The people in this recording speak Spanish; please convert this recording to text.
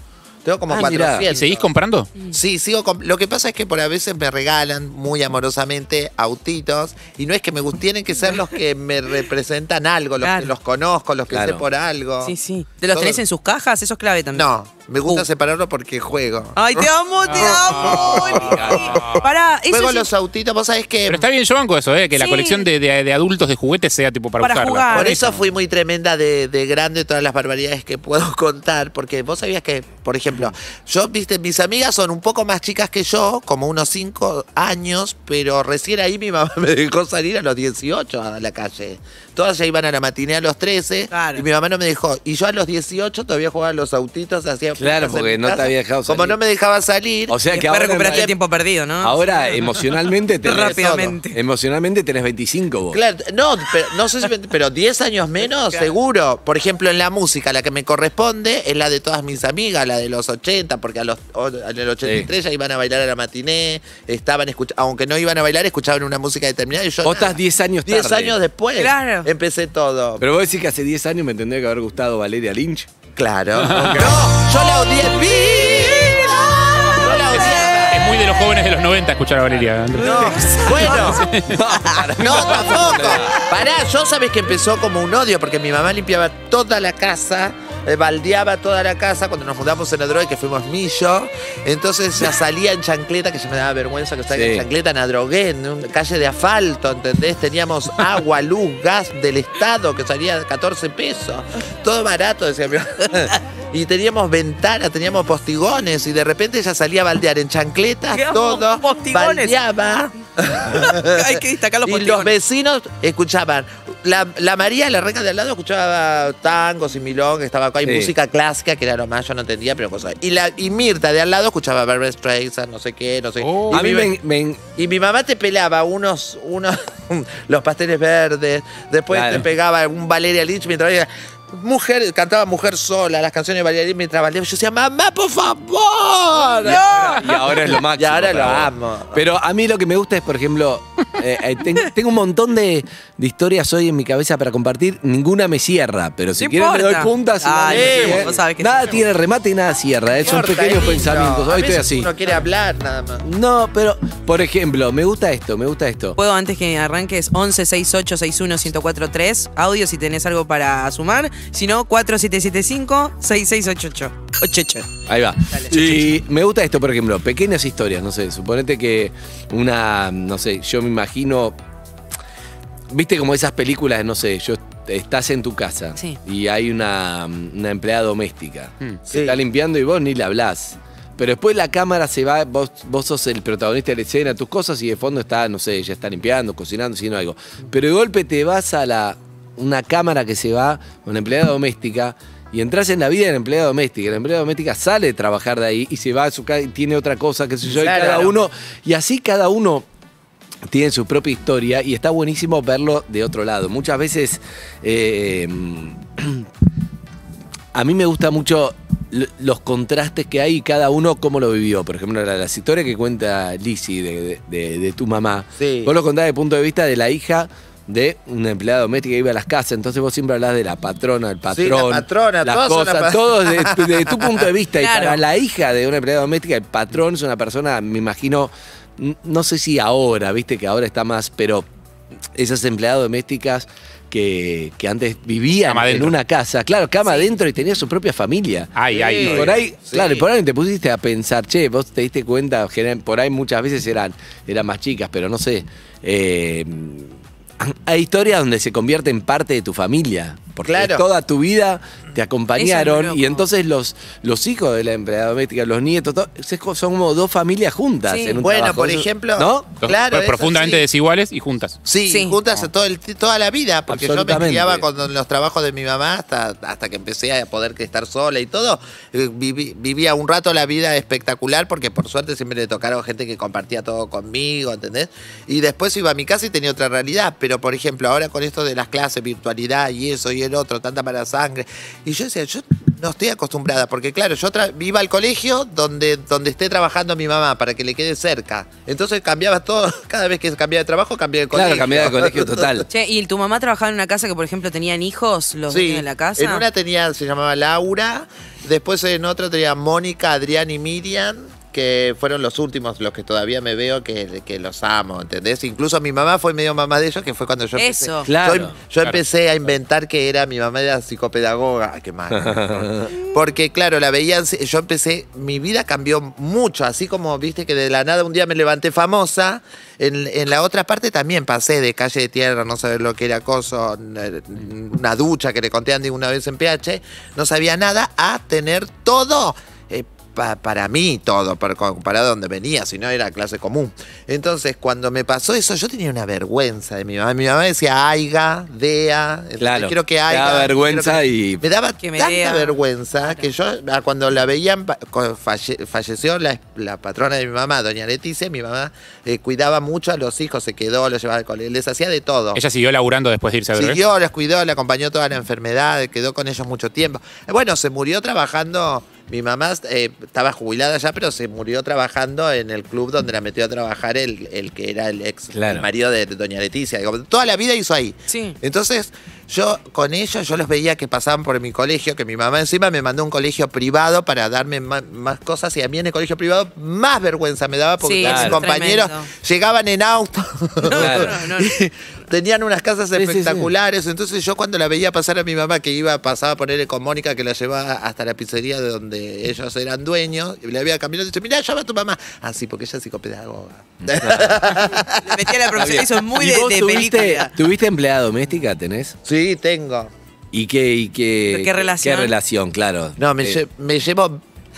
Tengo como Ah, mirá. 400. ¿Y seguís comprando? Sí, sigo comp- Lo que pasa es que por a veces me regalan muy amorosamente autitos y no es que me gusten, tienen que ser los que me representan algo, los Claro. que los conozco, los que sé Claro. por algo. Sí, sí. ¿Te los Todo- tenés en sus cajas? Eso es clave también. No, me gusta Uh. Ah, separarlo porque juego. Ay, te amo, te amo. Nicky. Pará, eso juego es los autitos, vos sabés que Pero está bien, yo banco eso, ¿eh? que la Sí. colección de, de- de adultos de juguetes sea tipo para, Para usarla. jugar. Por eso fui muy tremenda de, de grande todas las barbaridades que puedo contar, porque vos sabías que, por ejemplo, yo, viste, mis amigas son un poco más chicas que yo, como unos 5 años, pero recién ahí mi mamá me dejó salir a los 18 a la calle. Todas ya iban a la matiné a los 13 Claro. y mi mamá no me dejó. Y yo a los 18 todavía jugaba a los autitos, hacía... Claro, fiestas en porque mi no te casa. había dejado Como salir. no me dejaba salir... O sea que Después ahora, recuperaste el tiempo perdido, ¿no? Ah. ahora emocionalmente tenés, Rápidamente. Emocionalmente tenés 25 vos. Claro, no, pero, no sé si, me- pero 10 años menos, seguro. Por ejemplo, en la música, la que me corresponde es la de todas mis amigas, la de los 80, porque a los, o- en el 83 ya iban a bailar a la matiné, estaban escuch- aunque no iban a bailar, escuchaban una música determinada y yo... Vos estás nada. 10 años 10 tarde. años después Claro. empecé todo. Pero vos decís que hace 10 años me tendría que haber gustado Valeria Lynch. claro. No, yo la odié en vida. Yo la odiaba. Es muy de los jóvenes de los 90 escuchar a Valeria. No, bueno, no tampoco. Pará, yo sabes que empezó como un odio porque mi mamá limpiaba toda la casa, eh, baldeaba toda la casa cuando nos mudamos en Adrogué, que fuimos millo. Entonces ya salía en chancleta, que yo me daba vergüenza que salga Sí. en chancleta en Adrogué, en una calle de asfalto, ¿entendés? Teníamos agua, luz, gas del Estado que salía a 14 pesos. Todo barato, decía mi mamá. Y teníamos ventanas, teníamos postigones y de repente ella salía a baldear en chancletas, Qué todo, postigones. Ah. baldeaba. Hay que destacar los Y los postigones. vecinos escuchaban la, la María, la reina de al lado, escuchaba tangos y milón, estaba acá. Hay Sí. música clásica, que era lo más, yo no entendía, pero cosas. Y, la, y Mirta de al lado escuchaba Barbra Streisand, no sé qué, no sé. Oh. Y A mí mi- me, me- y mi mamá te pelaba unos, unos los pasteles verdes, después Claro. te pegaba un Valeria Lynch mientras bailaba. Mujer, cantaba Mujer sola, las canciones de Valeria Lynch mientras bailaba. Yo decía, mamá, por favor. Y ahora es lo máximo. Y ahora para lo vos. amo. Pero a mí lo que me gusta es, por ejemplo, eh, eh, ten- tengo un montón de, de historias hoy en mi cabeza para compartir. Ninguna me cierra, pero si No quieren le doy importa. puntas. y Ay, nada, no eh, sabemos, vos sabés que nada sí. tiene remate y nada cierra. eh, Son Corta, pequeños lindo. pensamientos. A Hoy estoy veces así. Uno quiere hablar nada más. No, pero, por ejemplo, me gusta esto, me gusta esto. Puedo antes que arranques 11 68 61 1043 audio si tenés algo para sumar, si no 4775 6688. Ochocho. Ahí va. Y me gusta esto, por ejemplo, pequeñas historias, no sé, suponete que una, no sé, yo me imagino, viste como esas películas, no sé, yo estás en tu casa Sí. y hay una, mm, una empleada doméstica que sí. está limpiando y vos ni le hablás. Pero después la cámara se va, vos, vos sos el protagonista de la escena, tus cosas, y de fondo está, no sé, ella está limpiando, cocinando, haciendo algo. Pero de golpe te vas a la, una cámara que se va, una empleada doméstica, y entras en la vida de la empleada doméstica. La empleada doméstica sale de trabajar de ahí y se va a su casa y tiene otra cosa, qué sé yo, Claro. y cada uno. Y así cada uno tienen su propia historia y está buenísimo verlo de otro lado. Muchas veces eh, a mí me gusta mucho l- los contrastes que hay y cada uno cómo lo vivió. Por ejemplo, la- las historias que cuenta Lizzie de, de- de- de tu mamá. Sí. Vos lo contás desde el punto de vista de la hija de una empleada doméstica que iba a las casas. Entonces vos siempre hablás de la patrona, el Sí, patrón. la patrona, las todas son cosas, la pat- todo desde, desde tu punto de vista. Y Claro. para la hija de una empleada doméstica, el patrón es una persona, me imagino, n- no sé si ahora, viste que ahora está más, pero esas empleadas domésticas que, que antes vivían Cama en adentro. una casa, claro, cama adentro y tenía su propia familia. Ay, ay, Y no, por eh. ahí, Sí. claro, y por ahí te pusiste a pensar, che, vos te diste cuenta, gener- por ahí muchas veces eran, eran más chicas, pero no sé. eh, hay historias donde se convierte en parte de tu familia. Porque Claro. toda tu vida te Eso es muy acompañaron. loco. Y entonces los, los hijos de la empleada doméstica, los nietos, todo- es co- son como dos familias juntas Sí. en un Bueno, trabajo. por Eso- ejemplo, ¿No? Dos- Claro, pues, es profundamente así. desiguales y juntas. Sí, Sí. juntas todo el, ti- toda la vida, porque yo me Absolutamente. criaba con los trabajos de mi mamá hasta, hasta que empecé a poder que estar sola y todo. Eh, viví- vivía un rato la vida espectacular porque por suerte siempre le tocaron gente que compartía todo conmigo, ¿entendés? Y después iba a mi casa y tenía otra realidad, pero por ejemplo, ahora con esto de las clases, virtualidad y eso y el otro, tanta para sangre, y yo decía, yo no estoy acostumbrada, porque claro, yo tra- iba al colegio donde, donde esté trabajando mi mamá para que le quede cerca. Entonces cambiaba todo, cada vez que cambiaba de trabajo cambiaba de colegio. Claro, cambiar de colegio total. Che, ¿y tu mamá trabajaba en una casa que, por ejemplo, tenían hijos los Sí, dueños de la casa? En una tenía, se llamaba Laura, después en otra tenía Mónica, Adrián y Miriam, que fueron los últimos, los que todavía me veo, que, que los amo, ¿entendés? Incluso mi mamá fue medio mamá de ellos, que fue cuando yo empecé. Eso. Claro, Yo, yo empecé a inventar que era mi mamá era psicopedagoga. Ay, qué mal. Porque, claro, la veían. Yo empecé. Mi vida cambió mucho. Así como viste que de la nada un día me levanté famosa. En, en la otra parte también pasé de calle de tierra, no saber lo que era acoso, n- una ducha que le conté a Andy una vez en PH. No sabía nada a tener todo. eh, pa- para mí todo, para- comparado a donde venía, si no era clase común. Entonces, cuando me pasó eso, yo tenía una vergüenza de mi mamá. Mi mamá decía Aiga, Dea, entonces, Claro, quiero que te Aiga. daba vergüenza quiero y- Me daba Que me tanta dea. vergüenza que yo, ah, cuando la veían, pa- co- falle- falleció la, la patrona de mi mamá, doña Leticia, mi mamá eh, cuidaba mucho a los hijos, se quedó, los llevaba al colegio, les hacía de Oh. todo. Ella siguió laburando después de irse a ver. Siguió, los cuidó, le acompañó toda la enfermedad, quedó con ellos mucho tiempo. Eh, Bueno, se murió trabajando. Mi mamá eh, estaba jubilada ya, pero se murió trabajando en el club donde la metió a trabajar el, el que era el ex Claro. el marido de doña Leticia. Digo, Toda la vida hizo ahí. Sí. Entonces, yo con ellos, yo los veía que pasaban por mi colegio, que mi mamá encima me mandó a un colegio privado para darme ma- más, cosas y a mí en el colegio privado más vergüenza me daba porque Sí, todos eso mis es compañeros tremendo. llegaban en auto. Claro. no, no. Tenían unas casas sí, sí. espectaculares. Entonces yo cuando la veía pasar a mi mamá que iba, pasaba a ponerle con Mónica que la llevaba hasta la pizzería de donde ellos eran dueños, y le había caminado y dice, mirá, ya va tu mamá. Así, porque ella es psicopedagoga. Le metía la profesora, eso es muy ¿Y de, vos de tuviste, película. ¿Tuviste empleada doméstica? ¿Tenés? sí, tengo. ¿Y qué, y qué, ¿Pero qué relación? qué relación, claro. No, me, Eh, lle- me llevo